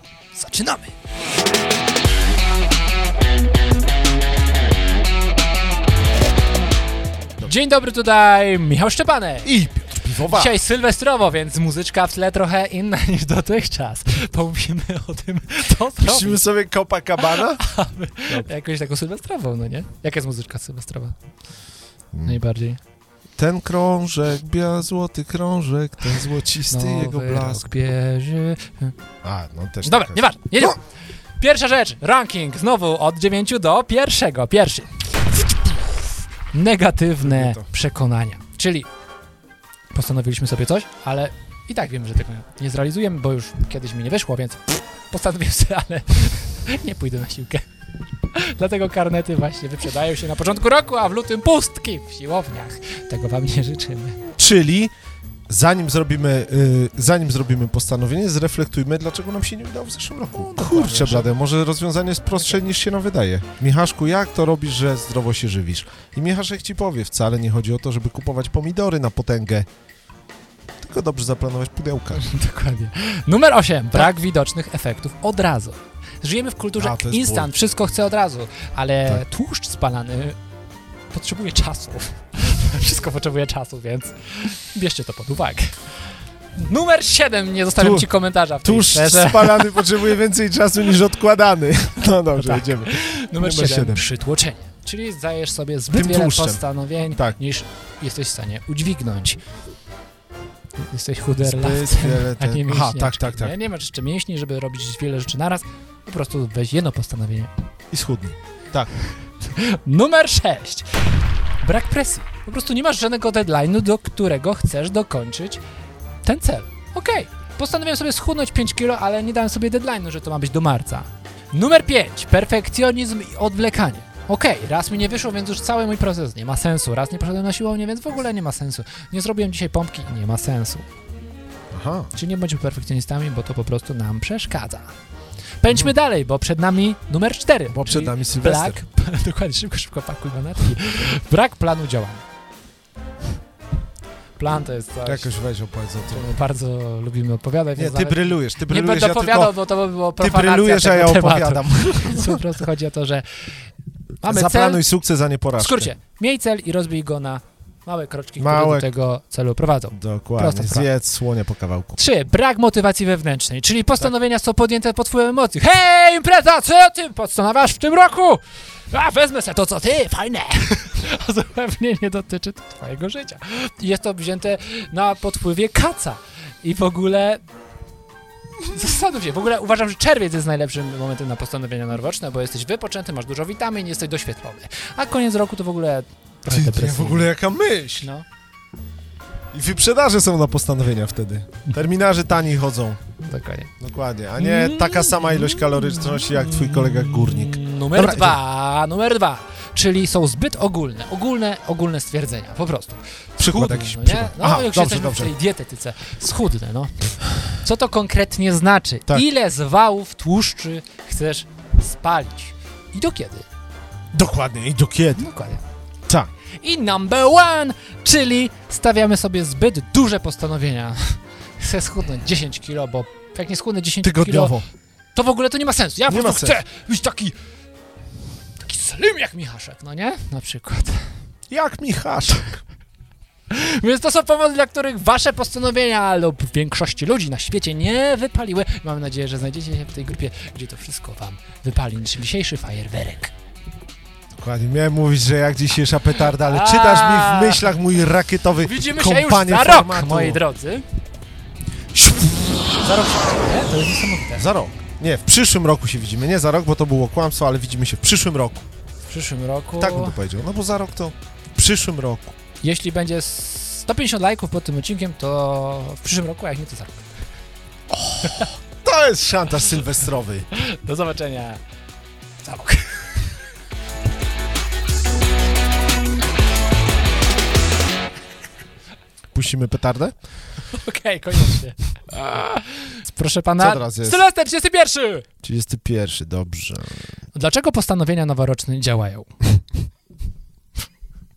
Zaczynamy! Dzień dobry tutaj, Michał Szczepanek. I Piotr Piwowa. Dzisiaj sylwestrowo, więc muzyczka w tle trochę inna niż dotychczas. Pomówimy o tym, co Puścimy zrobić. sobie kopa kabana? Jakąś taką sylwestrową, no nie? Jaka jest muzyczka sylwestrowa? Hmm. Najbardziej. Ten krążek, bia złoty krążek, ten złocisty jego Nowy blask. rok bierze... A, no też No. Dobra, taka- nieważne, jedziemy. Pierwsza rzecz, ranking znowu od 9 do pierwszego. Pierwszy. Negatywne Lubię to. przekonania. Czyli postanowiliśmy sobie coś, ale i tak wiem, że tego nie zrealizujemy, bo już kiedyś mi nie wyszło, więc postanowiłem sobie, ale nie pójdę na siłkę. Dlatego karnety właśnie wyprzedają się na początku roku, a w lutym pustki w siłowniach. Tego wam nie życzymy. Czyli zanim zrobimy, y, zanim zrobimy postanowienie, zreflektujmy, dlaczego nam się nie udało w zeszłym roku. Kurczę, że- blade, może rozwiązanie jest prostsze niż się nam wydaje. Michaszku, jak to robisz, że zdrowo się żywisz? I Michaszek ci powie, wcale nie chodzi o to, żeby kupować pomidory na potęgę, tylko dobrze zaplanować pudełka. Dokładnie. Numer 8. Brak widocznych efektów od razu. Żyjemy w kulturze Tak. A, to jest instant, ból. wszystko chce od razu, ale Tak. tłuszcz spalany potrzebuje czasu. wszystko potrzebuje czasu, więc bierzcie to pod uwagę. Numer 7. Nie zostawiam Tu- ci komentarza w tej Tuż sferze. spalany potrzebuje więcej czasu niż odkładany. No dobrze, No tak. jedziemy. Numer numer 7. siedem. Przytłoczenie. Czyli zdajesz sobie zbyt Tym wiele tłuszczem. postanowień, Tak. niż jesteś w stanie udźwignąć. Jesteś Zbyt chuderlacem. wiele A nie ten... Aha, mięśniaczki, tak, tak, tak. Nie? nie masz jeszcze mięśni, żeby robić wiele rzeczy naraz. Po prostu weź jedno postanowienie. I Tak. schudni. Numer 6. Brak presji. Po prostu nie masz żadnego deadline'u, do którego chcesz dokończyć ten cel. Okej, postanowiłem sobie schudnąć 5 kilo, ale nie dałem sobie deadline'u, że to ma być do marca. Numer 5. Perfekcjonizm i odwlekanie. Okej, raz mi nie wyszło, więc już cały mój proces nie ma sensu. Raz nie poszedłem na siłownię, więc w ogóle nie ma sensu. Nie zrobiłem dzisiaj pompki, nie ma sensu. Aha. Czy nie bądźmy perfekcjonistami, bo to po prostu nam przeszkadza. Pędźmy dalej, bo przed nami numer 4. No. Bo przed nami Sylwester. Brak, dokładnie, szybko, szybko pakuj manatki. Brak planu działania. Plan to jest coś, Jakoś weź opowiedz o tym. któremu bardzo lubimy odpowiadać. Nie, więc ty nawet brylujesz, ty nie brylujesz, będę ja opowiadał, tylko... bo to by było Ty profanacja brylujesz, a tego ja tematu. opowiadam. Po prostu chodzi o to, że mamy cel, Zaplanuj sukces, a nie w porażkę. skrócie, miej cel i rozbij go na małe kroczki, które Małe- do tego celu prowadzą. Prosta Dokładnie, sprawa. zjedz słonia po kawałku. 3. Brak motywacji wewnętrznej, czyli postanowienia są podjęte pod wpływem emocji. Hej, impreza, co ty postanawiasz w tym roku? A, wezmę se to, co ty, fajne. A zupełnie nie dotyczy to twojego życia. Jest to wzięte na podpływie kaca. I w ogóle... Zastanów się, w ogóle uważam, że czerwiec jest najlepszym momentem na postanowienia noworoczne, bo jesteś wypoczęty, masz dużo witamin, jesteś doświetlony. A koniec roku to w ogóle trochę Ty, nie, w depresyjny. ogóle jaka myśl. No. I wyprzedaże są na postanowienia wtedy. Terminarze tani chodzą. Dokładnie. Dokładnie, a nie Mm. taka sama ilość kaloryczności jak twój kolega górnik. Numer Dobra, dwa, numer dwa. Czyli są zbyt ogólne, ogólne, ogólne stwierdzenia, po prostu. Przykład Schudnę, jakiś. no nie? przykład. No, Aha, jak dobrze, jesteśmy w dobrze. tej dietetyce, schudnę, no. Co to konkretnie znaczy? Tak. Ile zwałów tłuszczy chcesz spalić? I do kiedy? Dokładnie, i do kiedy? Dokładnie. Tak. I number one, czyli stawiamy sobie zbyt duże postanowienia. Chcę schudnąć 10 kilo, bo jak nie schudnę 10 kilo, Tygodniowo. to w ogóle to nie ma sensu. Ja po Nie ma prostu chcę być taki. taki slim jak Michaszek, no nie? Na przykład. Jak Michasz? Więc to są powody, dla których wasze postanowienia lub większości ludzi na świecie nie wypaliły. Mam nadzieję, że znajdziecie się w tej grupie, gdzie to wszystko wam wypali. Niż dzisiejszy fajerwerek. Dokładnie, miałem mówić, że jak dzisiejsza petarda, ale czytasz mi w myślach mój rakietowy Widzimy się już kompanie za rok, formatu. moi drodzy. Za rok się nie? To jest niesamowite. Za rok. Nie, w przyszłym roku się widzimy. Nie za rok, bo to było kłamstwo, ale widzimy się w przyszłym roku. W przyszłym roku, Tak bym to powiedział. No bo za rok to w przyszłym roku. jeśli będzie 150 lajków pod tym odcinkiem, to w przyszłym roku, a jak nie, to za rok. To jest szantaż sylwestrowy. Do zobaczenia za rok. Puścimy petardę? Okej, koniecznie. Proszę pana. Co teraz jest? Sylwester 31! 31, dobrze. Dlaczego postanowienia noworoczne działają?